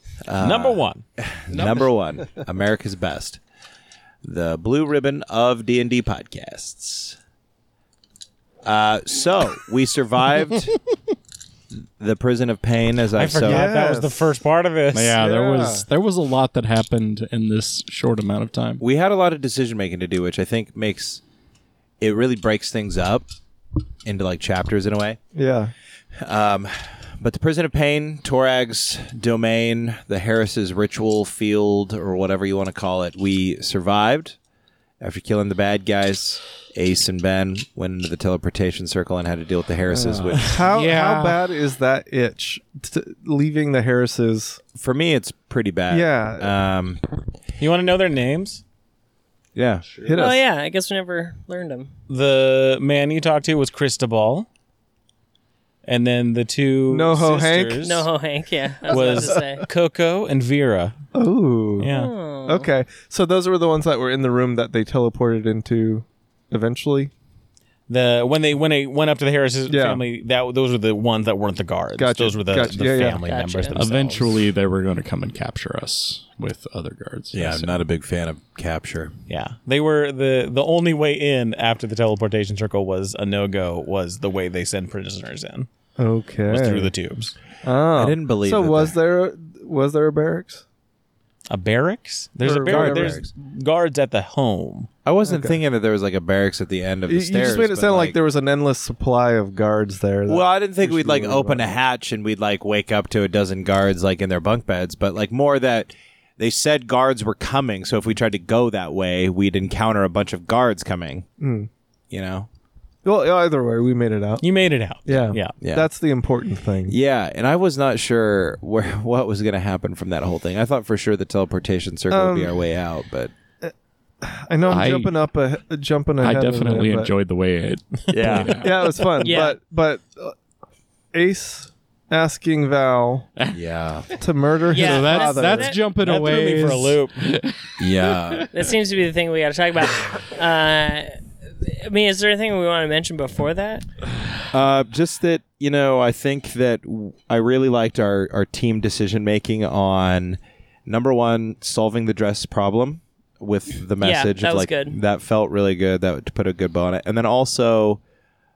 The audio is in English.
Uh, Number one. Number one, America's Best, the blue ribbon of D&D podcasts. Uh, so we survived the prison of pain, as I I've forgot so that was the Yes. first part of this. yeah, there Yeah. was there was a lot that happened in this short amount of time. we had a lot of decision making to do, which I think makes it really breaks things up into like chapters in a way. Yeah. But the prison of pain, Torag's domain, the Harris's ritual field, or whatever you want to call it, we survived after killing the bad guys. Ace and Ben went into the teleportation circle and had to deal with the Harris's, which How Yeah. how bad is that itch? T- leaving the Harrises. for me it's pretty bad. Yeah. Um, You want to know their names? yeah. Hit Oh us. yeah, I guess we never learned them. The man you talked to was Cristobal. And then the two No-ho Hank? sisters No, ho, Hank. Yeah, I was, was about to say. Coco and Vera. Ooh. Oh, Yeah. Oh. Okay. So those were the ones that were in the room that they teleported into eventually. The when they when they went up to the Harris Yeah. family, that those were the ones that weren't the guards. Gotcha. Those were the, Gotcha. the Yeah, yeah. family Gotcha. members. Themselves. Eventually, they were going to come and capture us with other guards. Yeah, I'm So- not a big fan of capture. yeah, they were the the only way in after the teleportation circle was a no go. Was the way they send prisoners in Okay. was through the tubes. oh. I didn't believe So that was there was there a barracks? A barracks? There's Or a barracks. guard There's guards at the home. I wasn't thinking that there was like a barracks at the end of the You- stairs. you just made it but, sound like, there was an endless supply of guards there. that- Well, I didn't think we we'd should like worry open about a hatch and we'd like wake up to a dozen guards like in their bunk beds, but like more that they said guards were coming. So if we tried to go that way, we'd encounter a bunch of guards coming. You know? well, either way, we made it out. You made it out. Yeah. Yeah. Yeah. That's the important thing. Yeah, and I was not sure where what was going to happen from that whole thing. I thought for sure the teleportation circle would be our way out, but I know I'm I- jumping up, a, jumping I ahead. of it, definitely but- enjoyed the way it. yeah, Yeah, it was fun. Yeah. But but uh, Ace asking Val yeah, to murder his Yeah, So that's father. that's That- jumping That threw away me for a loop. yeah. That seems to be the thing we got to talk about. Uh, I mean, is there anything we want to mention before that? Uh, just that you know, I think that w- I really liked our our team decision making on number one, solving the dress problem with the message that of was like good. that felt really good. That to put a good bow on it, and then also,